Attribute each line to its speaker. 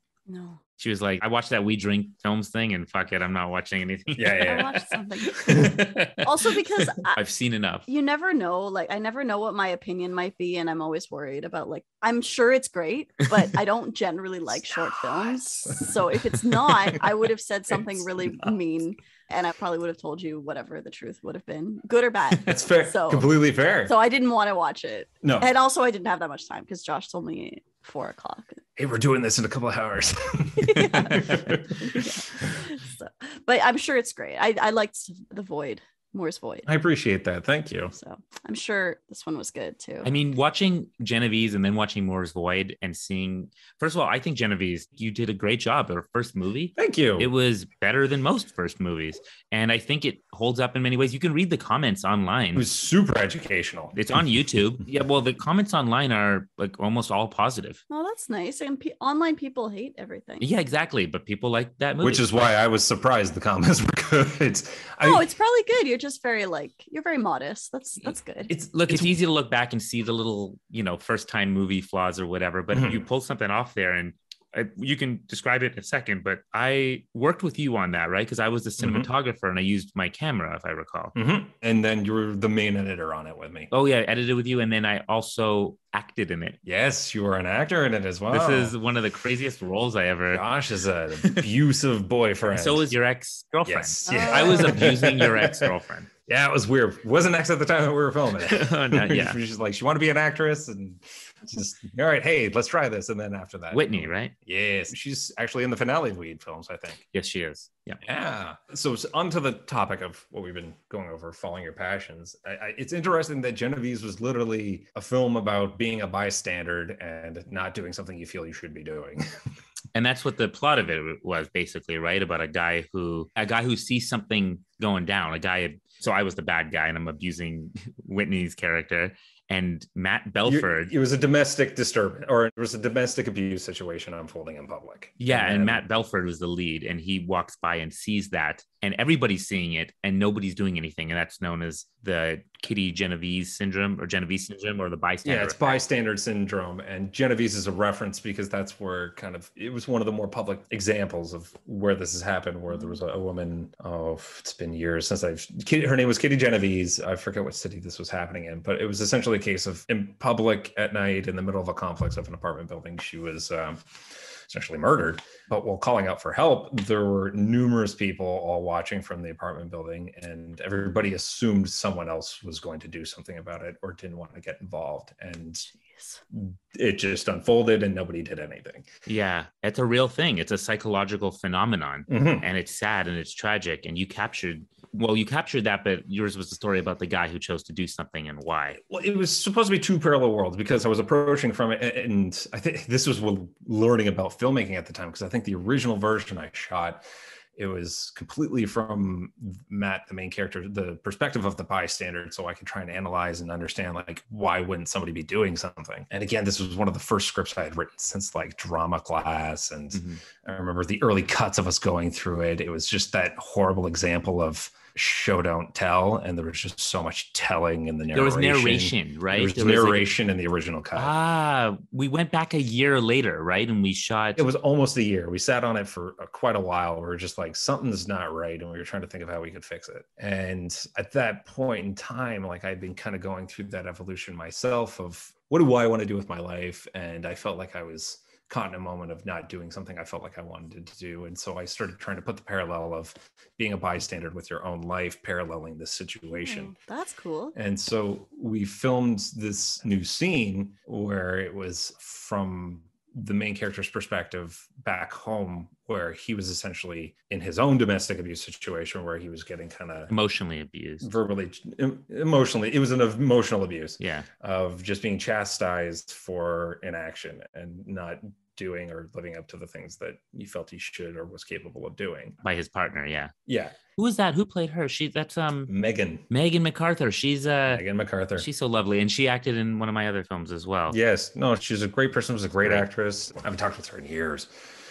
Speaker 1: No.
Speaker 2: She was like, I watched that We Drink films thing and fuck it, I'm not watching anything.
Speaker 3: Yeah,
Speaker 1: I
Speaker 3: yeah.
Speaker 1: watched something. Also, because I,
Speaker 2: I've seen enough.
Speaker 1: you never know. Like, I never know what my opinion might be, and I'm always worried about. Like, I'm sure it's great, but I don't generally like short films. So if it's not, I would have said something
Speaker 3: It's
Speaker 1: really
Speaker 3: not.
Speaker 1: mean, and I probably would have told you whatever the truth would have been, good or bad.
Speaker 3: That's fair.
Speaker 1: So-
Speaker 3: Completely fair.
Speaker 1: So I didn't want to watch it,
Speaker 3: no.
Speaker 1: and also I didn't have that much time because Josh told me four o'clock.
Speaker 3: Hey, we're doing this in a couple of hours.
Speaker 1: so, but I'm sure it's great. I I liked the Void, Moore's Void.
Speaker 3: I appreciate that. Thank you.
Speaker 1: So I'm sure this one was good too.
Speaker 2: I mean, watching Genovese and then watching Moore's Void and seeing, first of all, I think Genovese, you did a great job. Our first movie,
Speaker 3: Thank you.
Speaker 2: it was better than most first movies. And I think it holds up in many ways. You can read the comments online.
Speaker 3: It was super educational.
Speaker 2: It's on YouTube. Yeah, well, the comments online are like almost all positive.
Speaker 1: Oh, that's nice. And pe- online people hate everything.
Speaker 2: Yeah, exactly. But people like that movie.
Speaker 3: Which is why I was surprised the comments were good. I,
Speaker 1: oh, it's probably good. You're just very like you're very modest. That's that's good.
Speaker 2: it's look, it's,
Speaker 3: It's-
Speaker 2: easy to look back and see the little, you know, first time movie flaws or whatever. But
Speaker 3: Mhm.
Speaker 2: you pull something off there and I, you can describe it in a second. But I worked with you on that, right? Because I was the
Speaker 3: Mhm.
Speaker 2: cinematographer and I used my camera, if I recall.
Speaker 3: Mhm. And then you were the main editor on it with me.
Speaker 2: Oh, yeah, I edited with you. And then I also acted in it.
Speaker 3: Yes, you were an actor in it as well.
Speaker 2: This is one of the craziest roles I ever.
Speaker 3: Josh is an abusive boyfriend.
Speaker 2: So was your ex girlfriend.
Speaker 3: yes.
Speaker 1: Oh.
Speaker 3: Yeah.
Speaker 2: I was abusing your ex girlfriend.
Speaker 3: Yeah, it was weird. Wasn't ex at the time that we were filming it.
Speaker 2: yeah.
Speaker 3: She's like, she want to be an actress and just, all right, hey, let's try this. And then after that,
Speaker 2: Whitney, right?
Speaker 3: Yes, she's actually in the finale of We Eat Films, I think.
Speaker 2: Yes, she is. Yeah.
Speaker 3: Yeah. So onto the topic of what we've been going over, following your passions. I, I, it's interesting that Genovese was literally a film about being a bystander and not doing something you feel you should be doing.
Speaker 2: and that's what the plot of it was basically right about a guy who a guy who sees something going down a guy so i was the bad guy and i'm abusing whitney's character and matt belford
Speaker 3: it was a domestic disturbance, or it was a domestic abuse situation unfolding in public.
Speaker 2: yeah and
Speaker 3: then-
Speaker 2: matt belford was the lead and he walks by and sees that and everybody's seeing it and nobody's doing anything and that's known as the kitty genovese syndrome or genovese syndrome or the bystander
Speaker 3: Yeah, it's bystander syndrome, and Genovese is a reference because that's where kind of it was one of the more public examples of where this has happened. Where there was a, woman, oh, it's been years since I've. Kitty, her name was Kitty Genovese. I forget what city this was happening in, but it was essentially a case of in public at night in the middle of a complex of an apartment building. She was. Um, essentially murdered. But while calling out for help, there were numerous people all watching from the apartment building, and everybody assumed someone else was going to do something about it or didn't want to get involved. And
Speaker 1: Jeez.
Speaker 3: it just unfolded and nobody did anything.
Speaker 2: yeah it's a real thing it's a psychological phenomenon
Speaker 3: Mhm.
Speaker 2: and it's sad and it's tragic and you captured well you captured that but yours was the story about the guy who chose to do something and why.
Speaker 3: Well, it was supposed to be two parallel worlds because I was approaching from it, and I think this was learning about filmmaking at the time because I think the original version I shot it was completely from Matt, the main character, the perspective of the bystander, so I could try and analyze and understand like why wouldn't somebody be doing something. And again, this was one of the first scripts I had written since like drama class, and
Speaker 2: Mhm.
Speaker 3: I remember the early cuts of us going through it. It was just that horrible example of show don't tell, and there was just so much telling in the narration.
Speaker 2: there was narration right
Speaker 3: There was
Speaker 2: There was, like-
Speaker 3: narration in the original cut.
Speaker 2: ah we went back a year later right and we shot
Speaker 3: it was almost a year. We sat on it for uh, quite a while. We were just like, something's not right. And we were trying to think of how we could fix it. And at that point in time, like I'd been kind of going through that evolution myself of what do I want to do with my life? And I felt like I was caught in a moment of not doing something I felt like I wanted to do. And so I started trying to put the parallel of being a bystander with your own life, paralleling this situation.
Speaker 1: Oh, that's cool.
Speaker 3: And so we filmed this new scene where it was from the main character's perspective back home, where he was essentially in his own domestic abuse situation where he was getting kind of
Speaker 2: emotionally abused.
Speaker 3: verbally, emotionally, it was an emotional abuse
Speaker 2: yeah.
Speaker 3: of just being chastised for inaction and not doing or living up to the things that you felt he should or was capable of doing.
Speaker 2: by his partner. Yeah.
Speaker 3: Yeah,
Speaker 2: Who is that? Who played her? She that's um
Speaker 3: Megan,
Speaker 2: Megan MacArthur. She's uh
Speaker 3: Megan MacArthur.
Speaker 2: she's so lovely, and she acted in one of my other films as well.
Speaker 3: Yes, no, she's a great person. she's a great
Speaker 2: Great.
Speaker 3: actress. I haven't talked with her in years,